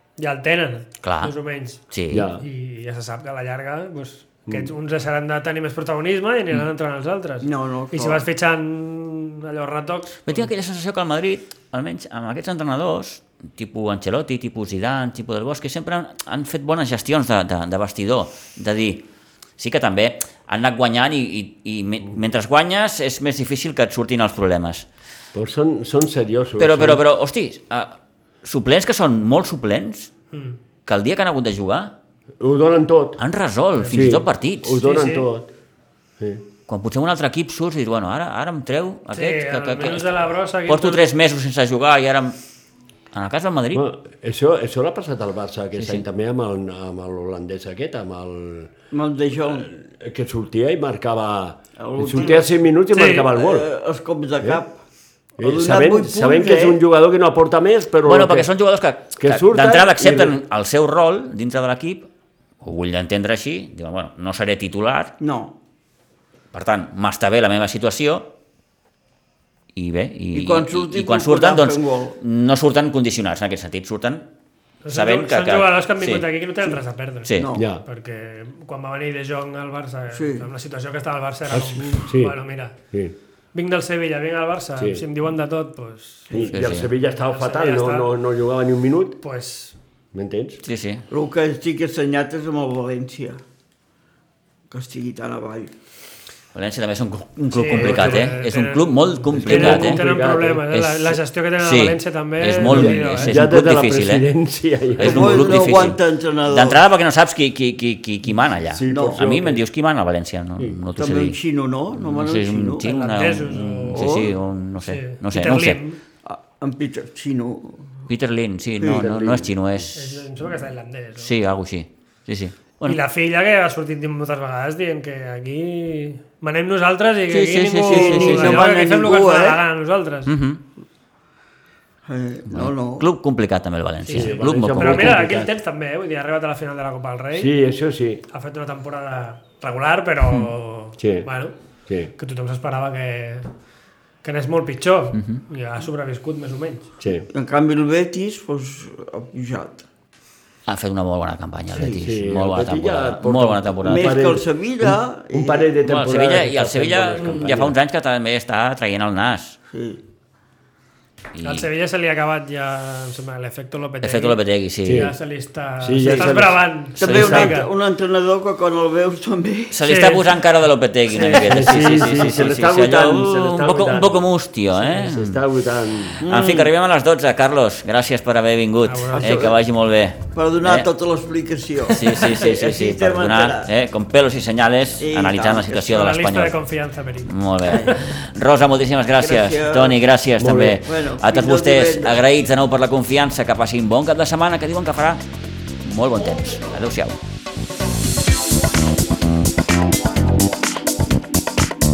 Ja el tenen, Clar. més o menys. Sí, Ja. I ja se sap que a la llarga doncs, Mm. aquests uns deixaran de tenir més protagonisme i Mm. aniran entrant els altres. No, no, I si clar. vas fitxant allò retocs... Però tinc aquella sensació que al Madrid, almenys amb aquests entrenadors, tipus Ancelotti, tipus Zidane, tipus del Bosque, sempre han, han fet bones gestions de, de, de vestidor, de dir, sí que també han anat guanyant i, i, i me- mentre guanyes és més difícil que et surtin els problemes. Però són, són seriosos. Però, són- però, però, hosti, uh, suplents que són molt suplents, que el dia que han hagut de jugar Ho donen tot. han resolt fins i tot partits. Ho donen Sí, sí. tot. Sí. Quan potser un altre equip surts i dius, bueno, ara, ara em treu aquest, Sí, que, que, almenys de la brossa aquest porto tot- tres mesos sense jugar i ara... Em... En el cas del Madrid, Bueno, això, això l'ha passat al Barça aquest sí, sí. any també amb el- amb l'holandès aquest, amb el... Amb el de Jong. Eh, que sortia i marcava... Algun Sortia 5 minuts i Sí. marcava el gol. Eh, els cops de cap. Ha Eh, donat sabent, vuit sabent punts, que és eh? un jugador que no aporta més, però... Bueno, el perquè són jugadors que, que que, surten d'entrada i- accepten el seu rol dintre de l'equip, ho vull entendre així, diuen, bueno, no seré titular, No. per tant, m'està bé la meva situació, i bé, i, I quan surti, i quan puc surten, posar doncs, un gol. no surten condicionats, en aquest sentit, surten Però són sabent ju- que... Són jugadors que han vingut sí, aquí que no tenen res a perdre. Sí, No. Ja. Perquè quan va venir De Jong al Barça, Sí. sí. amb la situació que estava al Barça, Ah, era com... sí. Bueno, mira, Sí. vinc del Sevilla, vinc al Barça, Sí. si em diuen de tot, doncs... I, Sí, I el sí. Sevilla estava El fatal, Sevilla no, està- no, no jugava ni un minut, Pues, m'entens? sí, sí. El que estic assenyat és amb el València. Que estigui tan avall. València també és un, cl- un club Sí, complicat, eh? tenen- És un tenen- club molt complicat, tenen, eh? tenen problemes, eh? la, És- la gestió que tenen sí, a València també... és molt- Déu-n'hi-do, és- eh? és- un club la difícil, eh? presidència... ja- És un No, club no difícil. aguanta entrenador. D'entrada perquè no saps qui, qui, qui, qui, qui mana allà. Sí, no. per A mi això. me'n dius qui mana a València, no, no t'ho sé També dir. un xino, no? No No m'han sé, un és un xino. xino, una... Irlandesos, un- o- Sí, sí, un, no sé, Sí, no sé, Peter no ho sé. Lim. Ah, En Peter, xino. Peter Lin, sí, no, no, no és xino, és... És, em sembla que és tailandès. No? Sí, alguna així. Sí, sí. Bueno. I la filla que ha sortit moltes vegades dient que aquí manem nosaltres i Sí, que sí, aquí sí, ningú... sí, sí, Mhm. sí, sí. No no mana mana ningú, fem el que ens ningú, dona la eh? gana a nosaltres. Mm -hmm. Eh, no, no. Club complicat també el València. Sí, sí, club molt Però València, Molt mira, complicat. complicat. aquell temps també, eh? vull dir, ha arribat a la final de la Copa del Eh? Rei, Sí, això sí. ha fet una temporada regular, però... Mm. Sí. Bueno, Sí, que tothom s'esperava que, que anés molt pitjor. Mm Mhm. -hmm. I ha sobreviscut més o menys. sí. En canvi el Betis pues, ha pujat. Ha fet una molt bona campanya, el Betis. sí, molt el bona Betis ja temporada. porta Molt bona Un temporada. Més parell- que el Sevilla, Un, un parell de Bueno, el temporades... Sevilla, I el que està fent Sevilla bones ja campanyes. fa uns anys que també està traient el nas. Sí. I Al Sevilla se li ha acabat ja, em sembla, l'efecte Lopetegui. de fet, Lopetegui, sí. Sí. Ja se li està... Sí, Sí, ja ja se està li- esbravant. També Sí, un, Vinga. ent- un entrenador que quan el veus també... Se li Sí. està posant cara de Lopetegui una miqueta. Sí, sí, sí. sí, sí, se sí, sí, l'està sí, allò, agotant, se l'està un poc- Un agotant. poc mustio, eh? S'està votant... En fi, que arribem a les 12, Carlos. Gràcies per haver vingut. Ah, Eh, que vagi molt bé. Per donar Eh? tota l'explicació. Sí, sí, sí, sí, Així sí, per estem donar, enterats. eh, com pelos i senyales, I analitzant tant, la que situació A de la llista de l'Espanyol. confiança, Peric. Molt bé. Rosa, moltíssimes gràcies. Gràcies. Toni, gràcies Molt també. bé. Bueno, a fins tots el vostès, divendres. agraïts de nou per la confiança, que passin bon cap de setmana, que diuen que farà molt bon temps. Adéu-siau.